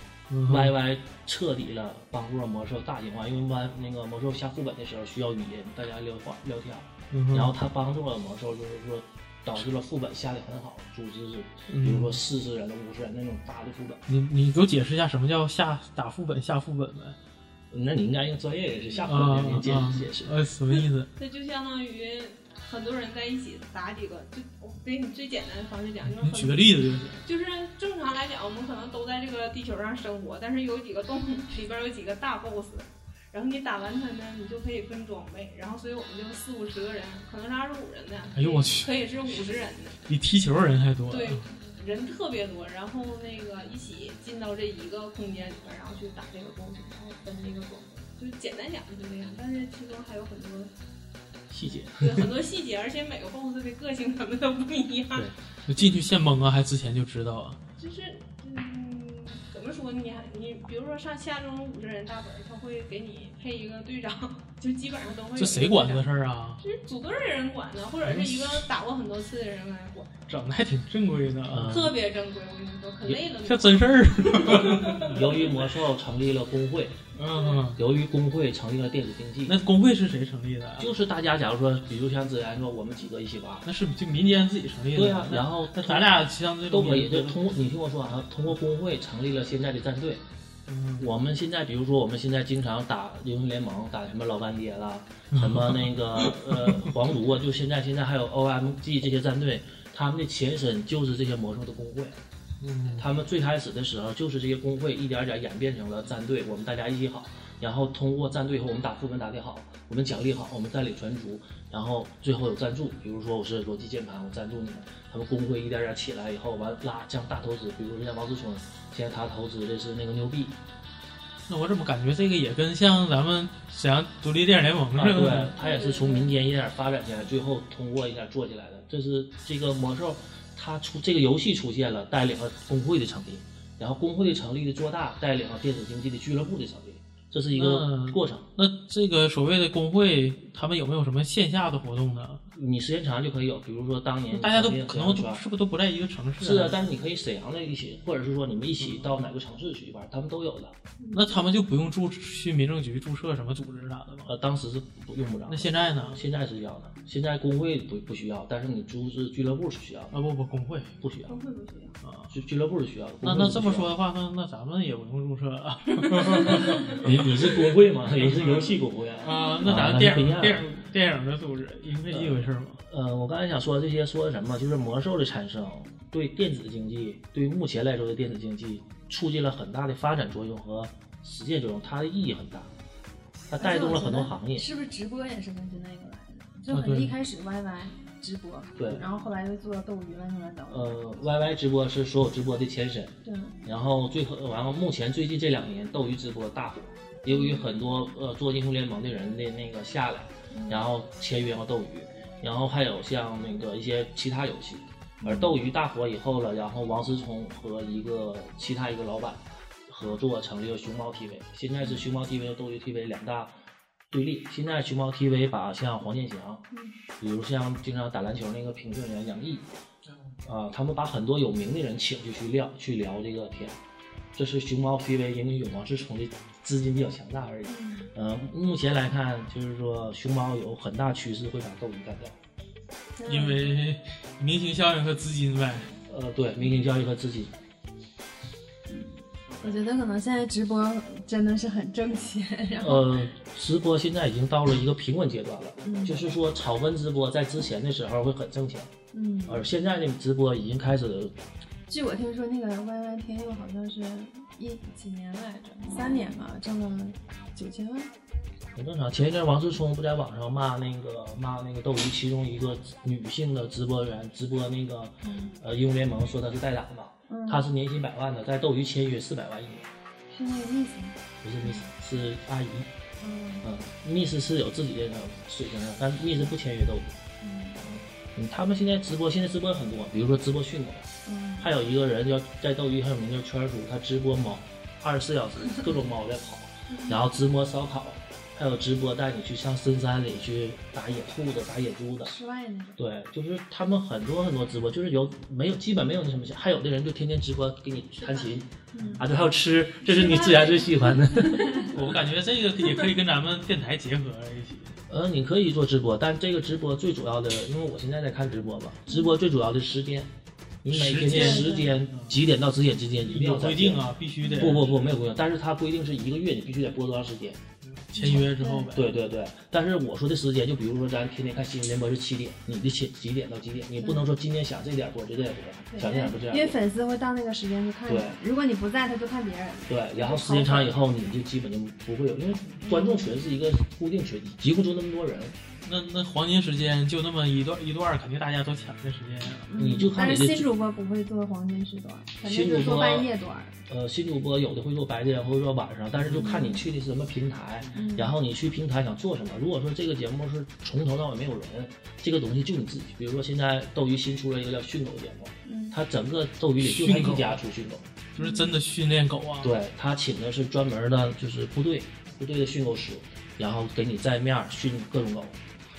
嗯哼 YY 彻底了帮助了魔兽大型化，因为 Y 那个魔兽下副本的时候需要语音，大家聊话聊天，嗯哼然后他帮助了魔兽，就是说导致了副本下的很好，组织是嗯比如说四十人、五十人那种大的副本，你你给我解释一下什么叫下打副本下副本呗？那你应该用专业人士下副啊本，你解啊释解释。呃，什么意思？这就相当于很多人在一起打几个，就我给你最简单的方式讲，就是你很举个例子就行。就是正常来讲，我们可能都在这个地球上生活，但是有几个洞 里边有几个大 boss，然后你打完它呢，你就可以分装备，然后所以我们就四五十个人，可能是二十五人的，哎呦我去，可以是五十人的，比踢球人还多。对，人特别多，然后那个一起进到这一个空间里边，然后去打这个 boss，然后分这个装备，就简单讲就这样，但是其中还有很多细节，对很多细节，而且每个 boss 的个性可能都不一样。就进去现蒙啊，还之前就知道啊。就是嗯，怎么说呢？你还你比如说上下这种五十人大本儿，他会给你配一个队长，就基本上都会有一个这谁管这队长？事儿啊？就是组队儿的人管的，或者是一个打过很多次的人来管，整的还挺正规的啊，特别正规。我跟你说，可累嗯了。像真事儿。由于魔兽成立了工会，嗯，由于工会成立了电子竞技，那工会是谁成立的啊？就是大家假如说，比如像之前说我们几个一起玩，那是就民间自己成立的。对啊，然后后那咱俩像这都种可以，也就通过你听我说啊，通过工会成立了现在的战队。嗯我们现在比如说我们现在经常打英雄联盟，打什么老干爹啦，什么那个呃皇族啊，就现在现在还有 OMG 这些战队，他们的前身就是这些魔兽的工会，嗯他们最开始的时候就是这些工会一点点演变成了战队，我们大家一起好。然后通过战队和我们打副本打得好，我们奖励好，我们带领全族，然后最后有赞助，比如说我是逻辑键盘，我赞助你们，他们工会一点点起来以后，完拉像大投资，比如说像王思聪，现在他投资的是那个牛逼，那我怎么感觉这个也跟像咱们沈阳独立电影联盟啊，似 对的？，它也是从民间一点发展起来，最后通过一点做起来的。这是这个魔兽，它出这个游戏出现了，带领了工会的成立，然后工会的成立的做大，带领了电子竞技的俱乐部的成立，这是一个嗯过程。那这个所谓的工会，他们有没有什么线下的活动呢？你时间长就可以有，比如说当年大家都你曾经可能沈都阳是圈不是都不在一个城市？是啊，，但是你可以沈阳的一起，或者是说你们一起到哪个城市去玩，他们都有的。那他们就不用注去民政局注册什么组织啥的吗？呃，当时是不用不着的。那现在呢？现在是要的，现在工会不不需要，但是你租是俱乐部是需要的，啊不不，工会不需要都会不需要。俱俱乐部是需要的。那工会那是这么不需说要的的话，那那咱们也不用注册啊 你你是工会吗？你是游戏工会啊？啊，那咱啊电那不一影样嗯电影电影的组织一个一回事吗？呃，我刚才想说的这些，说什么？就是魔兽的产生对电子经济，对目前来说的电子经济，促进了很大的发展作用和实践作用，它的意义很大，它带动了很多行业。是不是直播也是根据那个来的？就啊很对一开始 YY 直播，对然后后来又做斗鱼乱七八糟。呃，YY 直播是所有直播的前身，对，然后最后，然后目前最近这两年，斗鱼直播大火，由于很多呃做英雄联盟的人的那个下来，然后签约和斗鱼，然后还有像那个一些其他游戏，而斗鱼大火以后了，然后王思聪和一个其他一个老板合作成立了熊猫 TV，现在是熊猫 TV 和斗鱼 TV 两大对立。现在熊猫 TV 把像黄健翔，比如像经常打篮球那个评论员杨毅，啊，他们把很多有名的人请去去聊去聊这个天，这是熊猫 TV 因为有王思聪的资金比较强大而已。呃，目前来看，就是说熊猫有很大趋势会把斗鱼干掉。因为明星效应和资金呗。呃，对，明星交易和资金，我觉得可能现在直播真的是很挣钱，然后呃，直播现在已经到了一个平稳阶段了，就是说草根直播在之前的时候会很挣钱，嗯，而现在的直播已经开始，据我听说，那个 YY 天佑好像是一几年来着，三年吧，挣了九千万。很正常。前一阵王思聪不在网上骂那个骂那个斗鱼其中一个女性的直播员直播那个呃英雄联盟，说她是代打嘛，嗯她是年薪百万的，在斗鱼签约四百万一年，是那个意思。不是 miss 是阿姨，嗯，miss 是有自己的水平的，但 miss 不签约斗鱼。嗯，他们现在直播，现在直播很多，比如说直播训狗，还有一个人叫在斗鱼很有名叫圈儿叔，他直播猫，二十四小时各种猫在跑，然后直播烧烤，还有直播带你去上深山里去打野兔子、打野猪的。室外那种，对，就是他们很多很多直播，就是有没有基本没有那什么，还有的人就天天直播给你弹琴，啊，对，还有吃，这是你自然最喜欢的。我感觉这个也可以跟咱们电台结合在一起。呃，你可以做直播，但这个直播最主要的，因为我现在在看直播嘛，直播最主要的时间，你每天的时时间几点到几点之间一定要有在规定。啊，必须得不不不，没有规定，但是它规定是一个月你必须得播多长时间。签约之后呗。对对对，但是我说的时间，就比如说咱天天看新闻联播是七点，你的几几点到几点，你不能说今天想这点播就这点播，想这点播这因为点播。粉丝会到那个时间去看你对，如果你不在，他就看别人。对，然后时间长以后，你就基本就不会有，因为观众群是一个固定群，集不住那么多人，那那黄金时间就那么一段一段，肯定大家都抢这时间呀。你就看嗯但你是的新主播不会做黄金时段，反正新就主是做播半夜段。呃，新主播有的会做白天，会做晚上，但是就看你去的是什么平台，然后你去平台想做什么。如果说这个节目是从头到尾没有人，这个东西就你自己。比如说现在斗鱼新出了一个叫训狗节目，它整个斗鱼里就他一家出训狗，就是真的训练狗啊。对他请的是专门的，就是部队部队的训狗师，然后给你在面儿训各种狗。